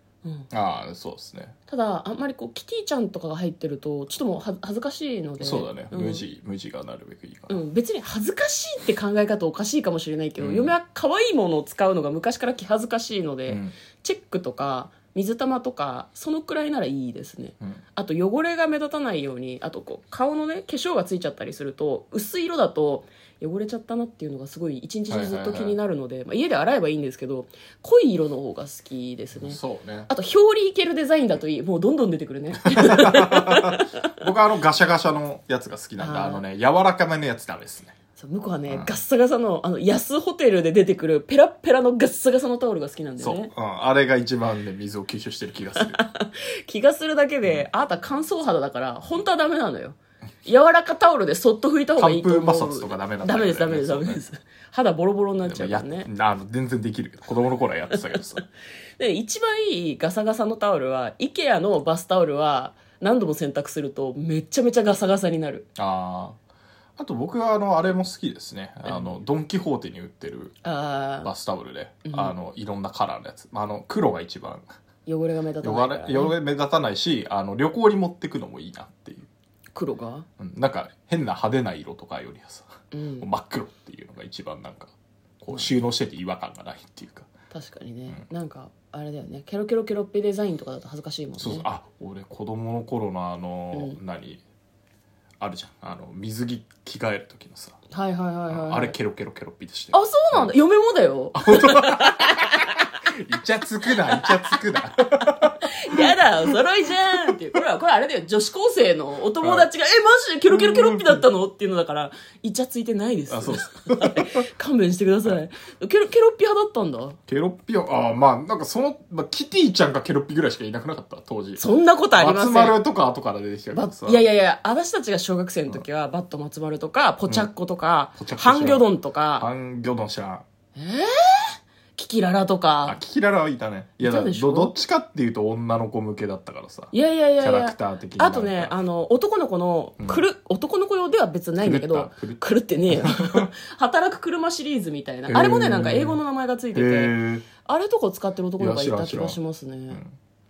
うん、ああそうですねただあんまりこうキティちゃんとかが入ってるとちょっともうは恥ずかしいのでそうだね、ん無地無地がなるべくいいかうな、ん、別に恥ずかしいって考え方おかしいかもしれないけど、うん嫁は可愛いものを使うのが昔から気恥ずかしいので、うんチェックとか水玉とかそのくらいならいいですねうんあと汚れが目立たないようにあとこう顔のね化粧がついちゃったりすると薄い色だと汚れちゃったなっていうのがすごい一日中ずっと気になるので、まあ、家で洗えばいいんですけど濃い色の方が好きですねそうねあと表裏いけるデザインだといいもうどんどん出てく るね僕はあのガシャガシャのやつが好きなんであーあのね柔らかめのやつダメですねそう向こうはね、うガんッサガサのあの安ホテルで出てくるペラッペラのガッサガサのタオルが好きなんだそよう、うねん、あれが一番ね水を吸収してる 気がする気がするだけで、あなた乾燥肌だから本当はダメなのよ柔らかタオルでそっと拭いた方がいいと思う寒風摩擦とかダメなんダだよメねですダメですダメです、肌ボロボロになっちでゃもうかやらねあの全然できるけど子供の頃はやってたけ どさで一番いいガサガサのタオルは IKEA のバスタオルは何度も洗濯するとめちゃめちゃガサガサになるあああと僕はあのあれも好きですねあのドン・キホーテに売ってるあバスタオルで、あのいろんなカラーのやつあの黒が一番ー汚れが目立たな汚いから、れね、汚れ目立たないしあの旅行に持ってくのもいいなっていう、黒が、うん、なんか変な派手な色とかよりはさ、うん、真っ黒っていうのが一番なんかこう収納してて違和感がないっていうか、確かにね、なんかあれだよねケロケロケロッピデザインとかだと恥ずかしいもんねそうそうあ俺子供の頃のあの、何あるじゃんあの水着着替える時のさ、はいはいはいはいはいあれケロケロケロッピでしてあそうなんだ嫁もだよイチャつくなイチャつ くなやだ、お揃いじゃんっていう。これは、これあれだよ、女子高生のお友達が、え、マジでケロケロケロッピだったのっていうのだから、イチャついてないです。あそうっす 勘弁してください。ケロ、ケロッピ派だったんだ。ケロッピはああまあなんかその、まあ、キティちゃんかケロッピぐらいしかいなくなかった当時そんなことありませ松ん。丸とか後から出てきたけバどッさいやいやいや、私たちが小学生の時は、バット松丸とか、ポチャッコとかポチャ、ッコハンギョドンとハか、ンギョドン知らんキキララとあか。キキララはいたねいやいたでしょどどっちかっていうと女の子向けだったからさいやいやいやいキャラやク。ター的にあとね、あの、男の子の、くる、男の子用では別にないんだけど狂っ、くるってねえ よ。働く車シリーズみたいなへ。ーあれもね、なんか英語の名前がついてて、へえあれとか使ってる男の子がいいたや気知がらんしますねん。